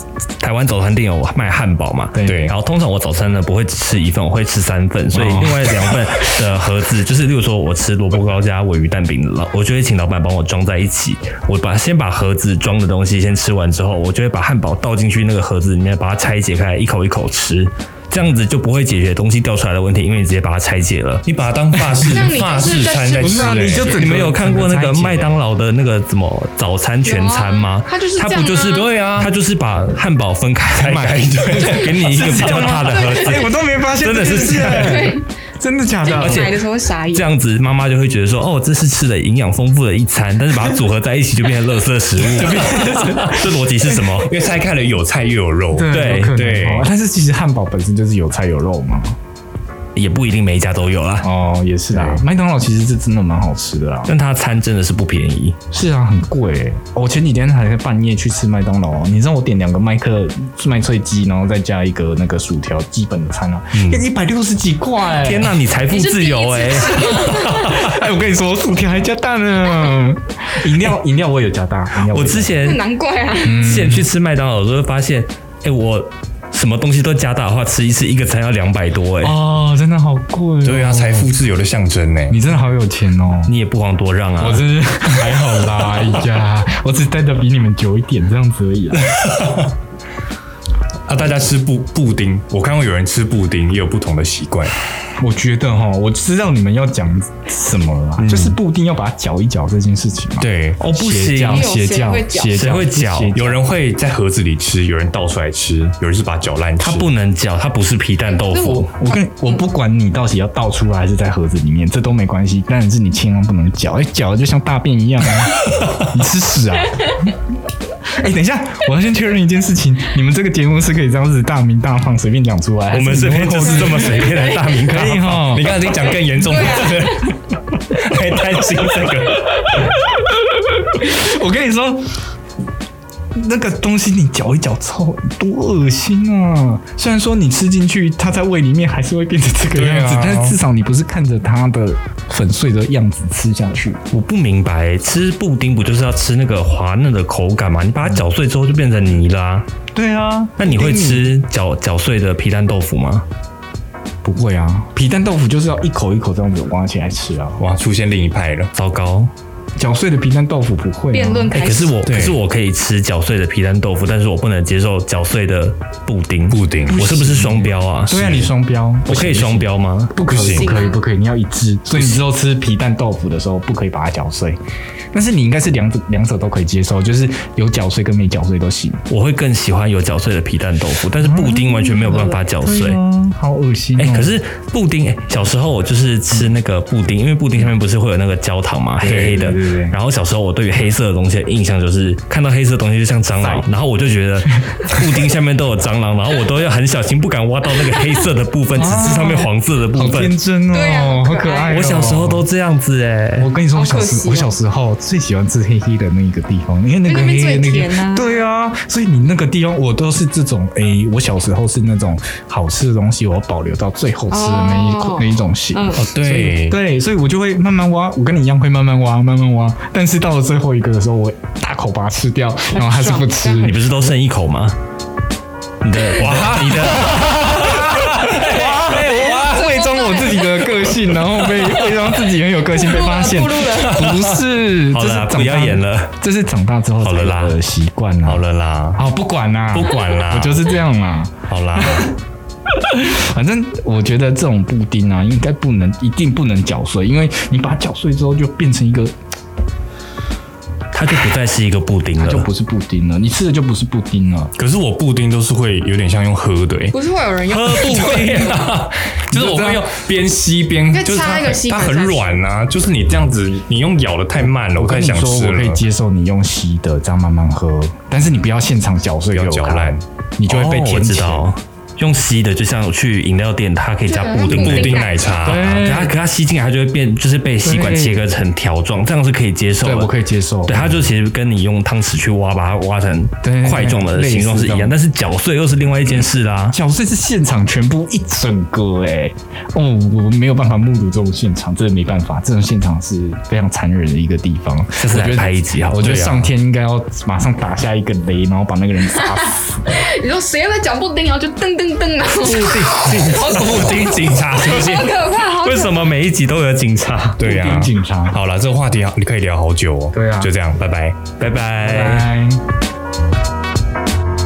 台湾早餐店有卖汉堡嘛，对然后通常我早餐呢不会只吃一份，我会吃三份，所以哦另外两份的盒子，就是例如说我吃萝卜糕加尾鱼蛋饼，老我就会请老板帮我装在一起。我把先把盒子装的东西先吃完之后，我就会把汉堡倒进去那个盒子里面，把它拆解开来，一口一口吃。这样子就不会解决东西掉出来的问题，因为你直接把它拆解了。你把它当法 式这样你就是法式餐在在吃不吃、是啊，欸，你就整个你们有看过那整个拆解麦当劳的那个什么早餐全餐吗有啊？它就是它这样啊不就是对啊，它就是把汉堡分开买，对， 给你一个比较大的盒子哎、。我都没发现真的是这件事对，真的假的？就你买的时候会傻眼这。样子，妈妈就会觉得说，哦，这是吃了营养丰富的一餐，但是把它组合在一起就变成垃圾食物，就变成 这逻辑是什么？因为拆开了有菜又有肉。对有可能对哦但是其实汉堡本身就是有菜有肉嘛。也不一定每一家都有啦。哦，也是啊，麦当劳其实是真的蛮好吃的啦。但它餐真的是不便宜，是啊，很贵、欸。我前几天还半夜去吃麦当劳、啊你知道我点两个麦克麦脆鸡，然后再加一个那个薯条，基本的餐啊，一百六十几块、天！哪，你财富自由哎、哎，我跟你说，薯条还加蛋呢。 饮料饮料我有加大，饮料我有之那前难怪啊，之前去吃麦当劳，我就会发现，哎、我什么东西都加大的话，吃一次一个餐要两百多哎、哦，真的好贵、哦。对啊，财富自由的象征呢、你真的好有钱哦。你也不遑多让啊。我真是还好啦，哎呀，我只待的比你们久一点这样子而已啊。啊，大家吃布布丁，我看过有人吃布丁，也有不同的习惯。我觉得哈，我知道你们要讲什么了啦，就是布丁要把它搅一搅这件事情嘛。对，哦，不邪行教，没有邪谁教会，搅邪谁教会是搅邪教有人会在盒子里吃，有人倒出来吃，有人是把它搅烂吃。它不能搅，它不是皮蛋豆可是腐我。我跟我不管你到底要倒出来还是在盒子里面，这都没关系。但是你千万不能搅，哎、搅就像大便一样、啊， 你吃屎啊！哎、等一下，我要先确认一件事情：你们这个节目是可以这样子大名大放随便讲出来，我们这边就是这么随便来大名啊还是你们堂。会后悔可以哈啊你刚才已经讲更严重的，还担心这个？ 我跟你说，那个东西你嚼一嚼，臭，多恶心啊！虽然说你吃进去，它在胃里面还是会变成这个样子，对啊但是至少你不是看着它的粉碎的样子吃下去。我不明白，吃布丁不就是要吃那个滑嫩的口感吗？你把它搅碎之后就变成泥啦、对啊，那你会吃搅搅碎的皮蛋豆腐吗？不会啊？皮蛋豆腐就是要一口一口这样子挖起来吃啊。哇，出现另一派了。糟糕，搅碎的皮蛋豆腐不会、啊。辩论哎、开可是始。我对可是我可以吃搅碎的皮蛋豆腐，但是我不能接受搅碎的布丁。布丁我是不是双标啊？对啊，你双标，我可以双标吗？不可以，不不行可以，不可以，你要一致。所以你之后吃皮蛋豆腐的时候，不可以把它搅碎。但是你应该是两者两者都可以接受，就是有搅碎跟没搅碎都行。我会更喜欢有搅碎的皮蛋豆腐，但是布丁完全没有办法搅碎。嗯，好恶心、哦。哎、可是布丁、哎小时候我就是吃那个布丁，因为布丁上面不是会有那个焦糖嘛，黑黑的。对对对然后小时候我对于黑色的东西的印象就是看到黑色的东西就像 蟑螂，然后我就觉得布丁下面都有蟑螂，然后我都要很小心，不敢挖到那个黑色的部 啊分，只吃上面黄色的部好天分。真哦，对啊好好可可爱、爱哦。我小时候都这样子哎、我跟你说，我好可小惜时哦我小时候最喜欢吃黑黑的那个地方，因为那个黑黑的那因为那边最甜个，啊对啊，所以你那个地方我都是这种，诶，我小时候是那种好吃的东西，我要保留到最后吃的那一口、哦那一种型。嗯哦，对，对，所以我就会慢慢挖，我跟你一样会慢慢挖，慢慢挖。但是到了最后一个的时候，我大口把它吃掉，然后它是不吃。 你不是都剩一口吗？你的哇，你的哇，啊伪装我自己的个性，然后被 伪装自己很有个性被发现，暴露了不是， 好这了是长大不要演了，这是长大之后好了啦才有的习惯啦好，了啦，好不管啦，不管啦 我就是这样啦。好啦，反正我觉得这种布丁啊，应该不能，一定不能搅碎，因为你把它搅碎之后就变成一个，它就不再是一个布丁它就了不。是布丁了，你吃的就不是布丁了。可是我布丁都是会有点像用喝的、欸，不是会有人用喝布丁 啊，就是我会用边吸边，就就是它插一个吸它管很下去软啊，就是你这样子，你用咬的太慢了，我我跟太你想说，吃我可以了。接受你用吸的这样慢慢喝，但是你不要现场搅碎给我不要看搅烂，你就会被哦我天知谴。道，用吸的，就像我去饮料店，它可以加布对啊丁的，布布丁丁奶奶茶，对啊，可它可它吸进来，它就会变，就是被吸管对切割成条状，这样是可以接受对，的。我可以接受。对，它就其实跟你用汤匙去挖，把它挖成对块状的形状是一类样似，但是搅碎又是另外一件事啦。小碎是现场全部一整个哎、哦，我没有办法目睹这种现场，真的没办法，这种现场是非常残忍的一个地方。下次来我觉得拍一集好了我觉得对啊上天应该要马上打下一个雷，然后把那个人杀死。你说谁在讲布丁，然后就噔噔噔，然后 布丁警察出现好，可怕，好可为什么每一集都有警察？对呀、布丁警察好了，这个话题好你可以聊好久哦。对啊就这样，拜拜。拜 拜。拜。